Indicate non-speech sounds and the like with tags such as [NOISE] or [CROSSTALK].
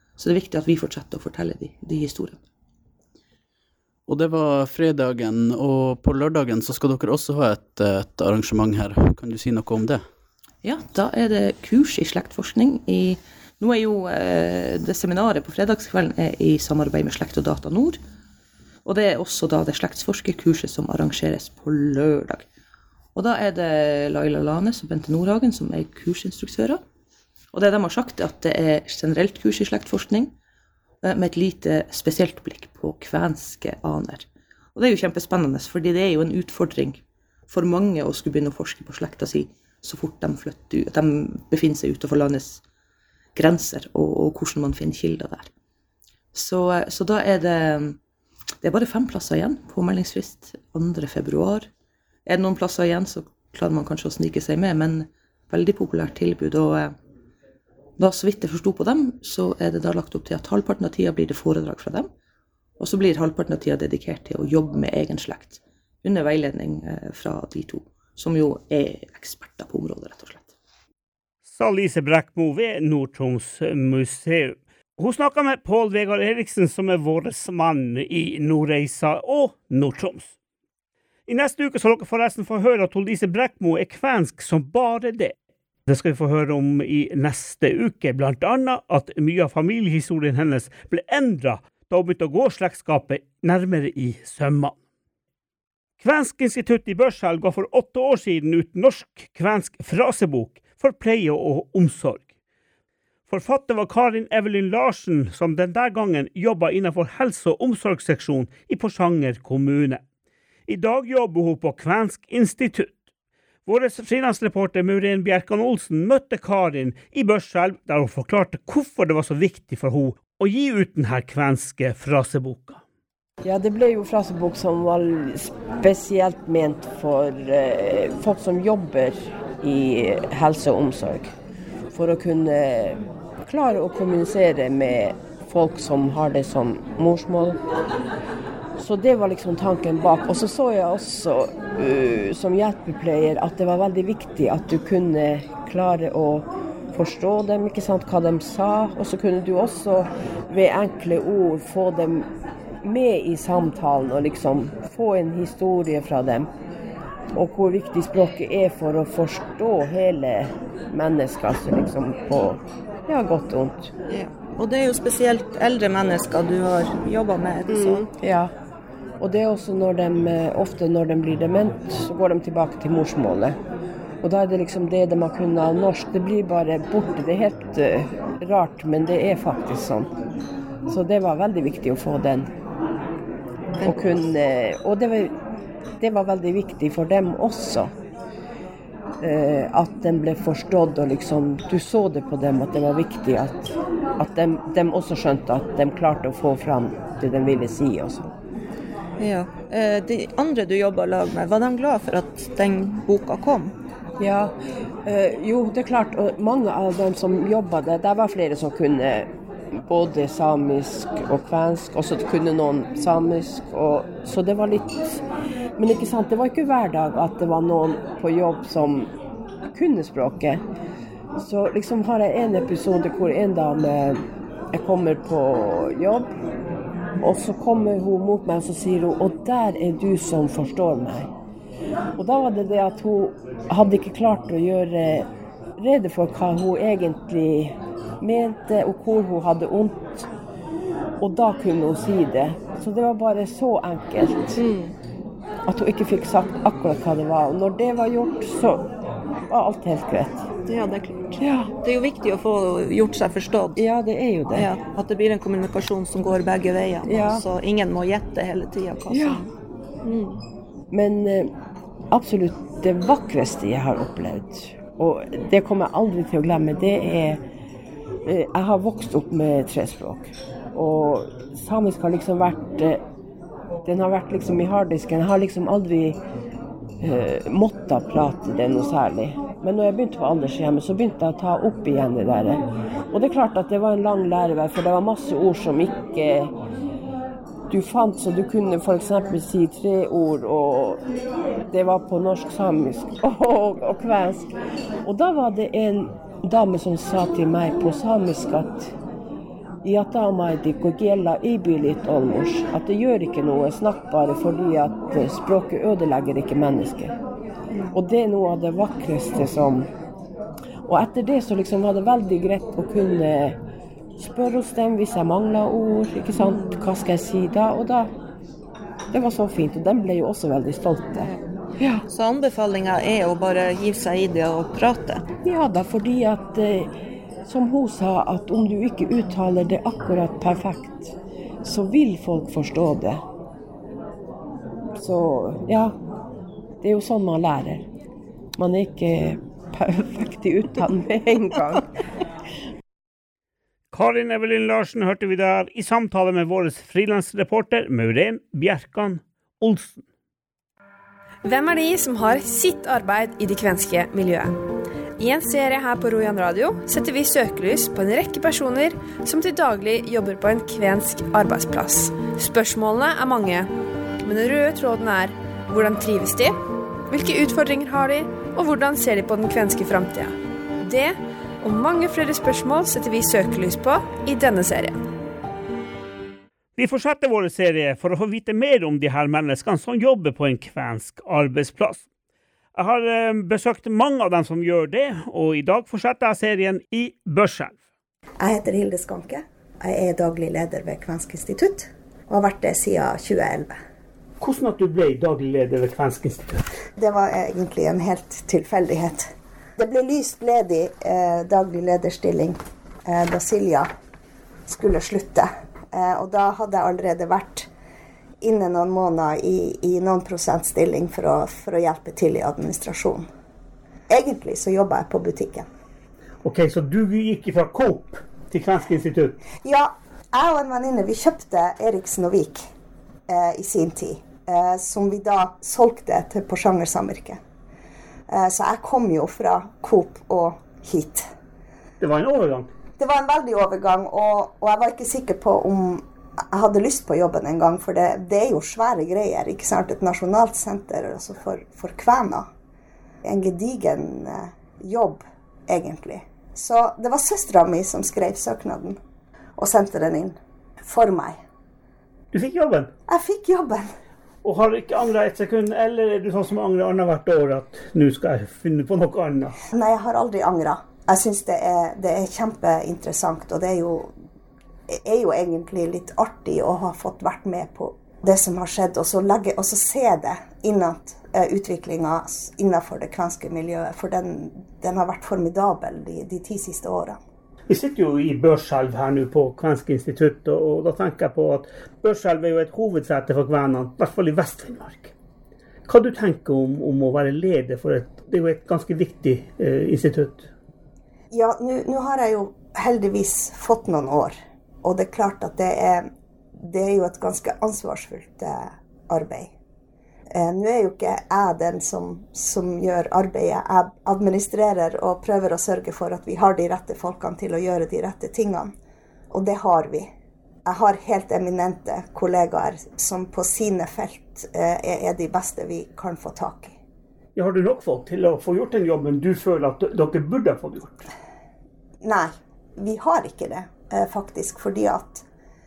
Så det er viktig at vi fortsetter å fortelle de, de historiene. Og det var fredagen, og på lørdagen så skal dere også ha et, et, arrangement her. Kan du si noe om det? Ja, da er det kurs i slektforskning. I, nå er jo eh, det seminaret på fredagskvelden i samarbeid med Slekt og Data Nord. Og det er også da det slektsforskerkurset som arrangeres på lørdag. Og da er det Laila Lanes og Bente Nordhagen som er kursinstruktører. Og det de har sagt, er at det er generelt kurs i slektforskning med et lite spesielt blikk på kvenske aner. Og det er jo kjempespennende, fordi det er jo en utfordring for mange å skulle begynne å forske på slekta si så fort de flytter de befinner seg utenfor landets grenser, og, og hvordan man finner kilder der. Så, så da er det det er bare fem plasser igjen. Påmeldingsfrist 2.2. Er det noen plasser igjen, så klarer man kanskje å snike seg med, men veldig populært tilbud. Og eh, da, så vidt jeg forsto på dem, så er det da lagt opp til at halvparten av tida blir det foredrag fra dem. Og så blir halvparten av tida dedikert til å jobbe med egen slekt, under veiledning eh, fra de to, som jo er eksperter på området, rett og slett. Sa Lise Brekkmo ved Nord-Troms museum. Hun snakka med Pål Vegard Eriksen, som er vår mann i Nordreisa og Nord-Troms. I neste uke skal dere forresten få høre at Lise Brekkmo er kvensk som bare det. Det skal vi få høre om i neste uke, blant annet at mye av familiehistorien hennes ble endra da hun begynte å gå slektskapet nærmere i sømmene. Kvensk institutt i Børselv ga for åtte år siden ut norsk-kvensk frasebok for pleie og omsorg. Forfatter var Karin Evelyn Larsen, som den der gangen jobba innenfor helse- og omsorgsseksjonen i Porsanger kommune. I dag jobber hun på Kvensk institutt. Vår frilansreporter Murin Bjerkan Olsen møtte Karin i Børselv, der hun forklarte hvorfor det var så viktig for henne å gi ut denne kvenske fraseboka. Ja, det ble jo frasebok som var spesielt ment for eh, folk som jobber i helse og omsorg. For å kunne klare å kommunisere med folk som har det som morsmål. Så det var liksom tanken bak. Og så så jeg også uh, som hjelpepleier at det var veldig viktig at du kunne klare å forstå dem, ikke sant, hva de sa. Og så kunne du også ved enkle ord få dem med i samtalen og liksom få en historie fra dem. Og hvor viktig språket er for å forstå hele mennesket, altså liksom på ja, godt og vondt. Ja. Og det er jo spesielt eldre mennesker du har jobba med? Mm, ja. Og det er også når de, ofte når de blir dement, så går de tilbake til morsmålet. Og da er det liksom det de har kunnet av norsk. Det blir bare borte. Det er helt uh, rart, men det er faktisk sånn. Så det var veldig viktig å få den. Og, kunne, og det, var, det var veldig viktig for dem også. Uh, at den ble forstått og liksom Du så det på dem at det var viktig at, at de, også skjønte at de klarte å få fram det de ville si også. Ja. Uh, de andre du jobba lag med, var de glad for at den boka kom? Ja, uh, jo det er klart. Og mange av dem som jobba der, der var flere som kunne både samisk og kvensk. Også kunne noen samisk. Og, så det var litt Men ikke sant, det var ikke hver dag at det var noen på jobb som kunne språket. Så liksom har jeg en episode hvor en dame jeg kommer på jobb, og så kommer hun mot meg og så sier hun, og der er du som forstår meg. Og da var det det at hun hadde ikke klart å gjøre rede for hva hun egentlig mente, og hvor hun hadde vondt. Og da kunne hun si det. Så det var bare så enkelt. At hun ikke fikk sagt akkurat hva det var. Og når det var gjort, så var alt helt greit. Ja, det er klart. Ja, Det er jo viktig å få gjort seg forstått. ja det er jo det. Ja, at det blir en kommunikasjon som går begge veier. Ja. så ingen må gjette hele tida hva Ja. Mm. Men eh, absolutt det vakreste jeg har opplevd, og det kommer jeg aldri til å glemme, det er eh, Jeg har vokst opp med trespråk. Og samisk har liksom vært eh, Den har vært liksom i harddisken. Jeg har liksom aldri uh, måttet prate det noe særlig. Men når jeg begynte på aldershjemmet, så begynte jeg å ta opp igjen det der. Og det er klart at det var en lang lærevei, for det var masse ord som ikke du fant, så du kunne f.eks. si tre ord, og det var på norsk, samisk [LAUGHS] og, og kvensk. Og da var det en dame som sa til meg på samisk at. At det gjør ikke noe, snakk bare fordi at eh, språket ødelegger ikke mennesket. Og det er noe av det vakreste som Og etter det så liksom var det veldig greit å kunne spørre hos dem hvis jeg mangla ord. ikke sant? Hva skal jeg si da? Og da Det var så fint. Og de ble jo også veldig stolte. Ja, Så anbefalinga er å bare gi seg i det og prate. ja da, fordi at eh, Som hun sa, at om du ikke uttaler det akkurat perfekt, så vil folk forstå det. Så ja. Det er jo sånn man lærer. Man er ikke perfekt i utdanning [LAUGHS] med en gang. Karin Evelyn Larsen hørte vi der i samtale med vår frilansreporter Maureen Bjerkan Olsen. Hvem er de som har sitt arbeid i det kvenske miljøet? I en serie her på Rojan radio setter vi søkelys på en rekke personer som til daglig jobber på en kvensk arbeidsplass. Spørsmålene er mange, men den røde tråden er hvordan trives de, hvilke utfordringer har de, og hvordan ser de på den kvenske framtida? Det og mange flere spørsmål setter vi søkelys på i denne serien. Vi fortsetter vår serie for å få vite mer om de her menneskene som jobber på en kvensk arbeidsplass. Jeg har eh, besøkt mange av dem som gjør det, og i dag fortsetter jeg serien i Børselv. Jeg heter Hilde Skanke. Jeg er daglig leder ved Kvensk institutt, og har vært det siden 2011. Hvordan at du ble daglig leder ved Kvensk institutt? Det var egentlig en helt tilfeldighet. Det ble lyst ledig eh, daglig lederstilling eh, da Silja skulle slutte. Eh, og da hadde jeg allerede vært inne noen måneder i, i noen prosentstilling for å, for å hjelpe til i administrasjonen. Egentlig så jobba jeg på butikken. Ok, Så du gikk fra Coop til Kvensk institutt? Ja, jeg og en venninne vi kjøpte Eriksen og Vik eh, i sin tid. Eh, som vi da solgte til Porsanger samvirke. Eh, så jeg kom jo fra Coop og hit. Det var en overgang? Det var en veldig overgang, og, og jeg var ikke sikker på om jeg hadde lyst på jobben en gang, for det, det er jo svære greier. ikke sant? Et nasjonalt senter altså for, for kvener. En gedigen eh, jobb, egentlig. Så det var søstera mi som skrev søknaden og sendte den inn for meg. Du fikk jobben? Jeg fikk jobben. Og har ikke angra et sekund, eller er du sånn som angrer annethvert år at nå skal jeg finne på noe annet? Nei, jeg har aldri angra. Jeg syns det, det, er kjempeinteressant, og det er jo, er jo, egentlig litt artig å ha fått vært med på det som har skjedd, og så, legge, og så se det innat uh, utviklinga innenfor det kvenske miljøet. For den, den, har vært formidabel de, de ti siste årene. Vi sitter jo i Børselv her nå på Kvensk institutt, og, og da tenker jeg på at Børselv er jo et hovedsete for kvenene, i hvert fall i Vest-Finnmark. Hva du tenker om, om å være leder for et Det er jo et ganske viktig eh, institutt? Ja, nå har jeg jo heldigvis fått noen år. Og det er klart at det er, det er jo et ganske ansvarsfullt eh, arbeid. Eh, nå er jo ikke jeg den som, som, gjør arbeidet. Jeg administrerer og prøver å sørge for at vi har de rette folkene til å gjøre de rette tingene. Og det har vi. Jeg har helt eminente kollegaer som på sine felt eh, er de beste vi kan få tak i. Ja, har du nok folk til å få gjort den jobben du føler at dere burde fått gjort? Nei, vi har ikke det, eh, faktisk. Fordi at